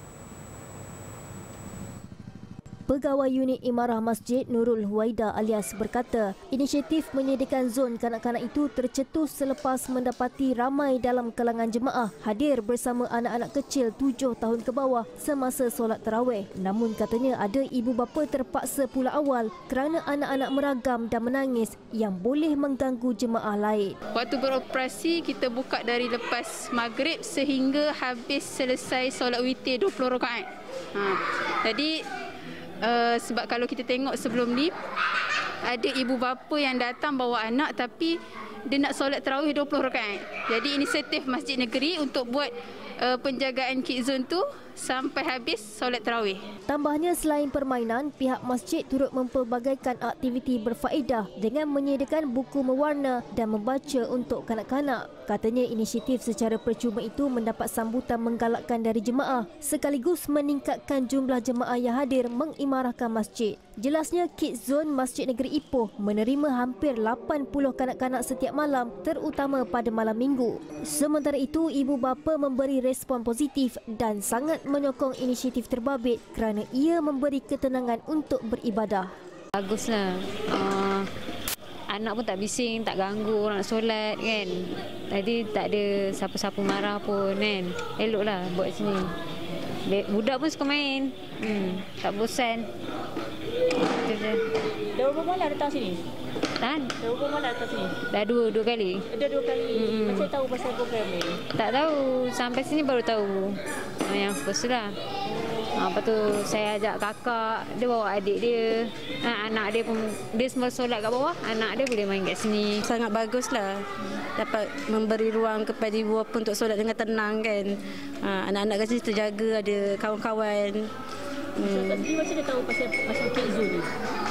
Pegawai Unit Imarah Masjid Nurul Huwaida alias berkata, inisiatif menyediakan zon kanak-kanak itu tercetus selepas mendapati ramai dalam kalangan jemaah hadir bersama anak-anak kecil tujuh tahun ke bawah semasa solat terawih. Namun katanya ada ibu bapa terpaksa pula awal kerana anak-anak meragam dan menangis yang boleh mengganggu jemaah lain. Waktu beroperasi kita buka dari lepas maghrib sehingga habis selesai solat witir 20 rakaat. Ha. Jadi uh, sebab kalau kita tengok sebelum ni ada ibu bapa yang datang bawa anak tapi dia nak solat tarawih 20 rakaat. Jadi inisiatif Masjid Negeri untuk buat uh, penjagaan kids zone tu sampai habis solat tarawih. Tambahnya selain permainan, pihak masjid turut mempelbagaikan aktiviti berfaedah dengan menyediakan buku mewarna dan membaca untuk kanak-kanak. Katanya inisiatif secara percuma itu mendapat sambutan menggalakkan dari jemaah sekaligus meningkatkan jumlah jemaah yang hadir mengimarahkan masjid. Jelasnya Kids Zone Masjid Negeri Ipoh menerima hampir 80 kanak-kanak setiap malam terutama pada malam minggu. Sementara itu, ibu bapa memberi respon positif dan sangat menyokong inisiatif terbabit kerana ia memberi ketenangan untuk beribadah. Baguslah. Uh, anak pun tak bising, tak ganggu orang nak solat kan. Tadi tak ada siapa-siapa marah pun kan. Eloklah buat sini. Budak pun suka main. Hmm, tak bosan. Dah berapa malam datang sini? Kan? Dah berapa malam datang sini? Dah dua, dua kali. Dah dua kali. Hmm. Macam tahu pasal program ni? Tak tahu. Sampai sini baru tahu. Yang first lah. Ha, lepas tu saya ajak kakak, dia bawa adik dia. Ha, anak dia pun, dia semua solat kat bawah, anak dia boleh main kat sini. Sangat bagus lah. Dapat memberi ruang kepada ibu bapa untuk solat dengan tenang kan. Ha, anak-anak kat sini terjaga, ada kawan-kawan. Hmm. Jadi macam dia tahu pasal, pasal?